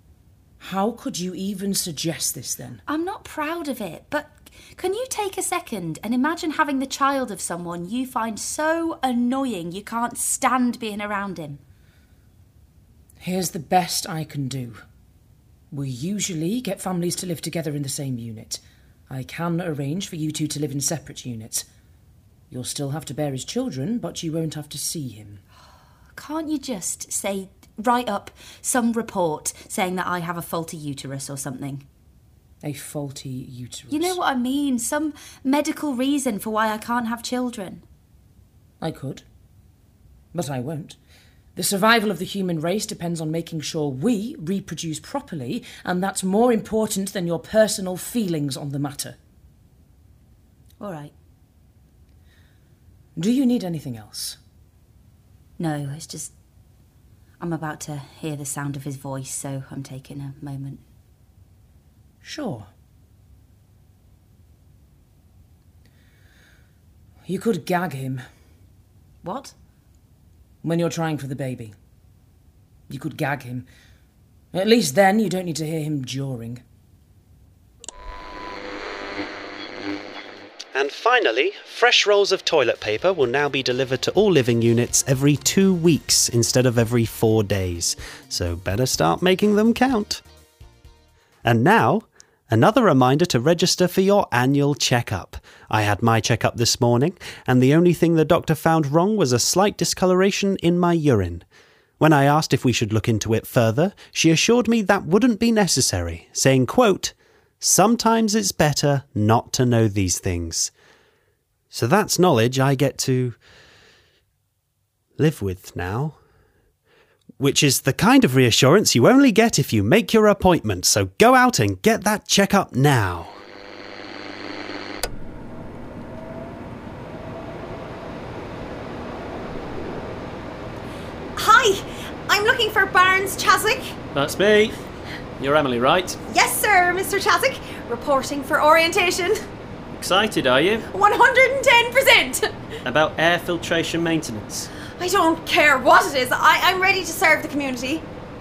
How could you even suggest this then? I'm not proud of it, but can you take a second and imagine having the child of someone you find so annoying you can't stand being around him? Here's the best I can do. We usually get families to live together in the same unit. I can arrange for you two to live in separate units. You'll still have to bear his children, but you won't have to see him. Can't you just say, write up some report saying that I have a faulty uterus or something? A faulty uterus. You know what I mean? Some medical reason for why I can't have children. I could. But I won't. The survival of the human race depends on making sure we reproduce properly, and that's more important than your personal feelings on the matter. All right. Do you need anything else? No, it's just. I'm about to hear the sound of his voice, so I'm taking a moment. Sure. You could gag him What? when you're trying for the baby. You could gag him. At least then you don't need to hear him jawing. And finally, fresh rolls of toilet paper will now be delivered to all living units every two weeks instead of every four days, so better start making them count. And now, another reminder to register for your annual checkup. I had my checkup this morning, and the only thing the doctor found wrong was a slight discoloration in my urine. When I asked if we should look into it further, she assured me that wouldn't be necessary, saying, quote, Sometimes it's better not to know these things. So that's knowledge I get to live with now. Which is the kind of reassurance you only get if you make your appointment, so go out and get that checkup now. Hi, I'm looking for Barnes Chaswick. That's me. You're Emily, right? Yes, sir, Mr. Chaswick. Reporting for orientation. Excited, are you? 110%. About air filtration maintenance. I don't care what it is. I, I'm ready to serve the community.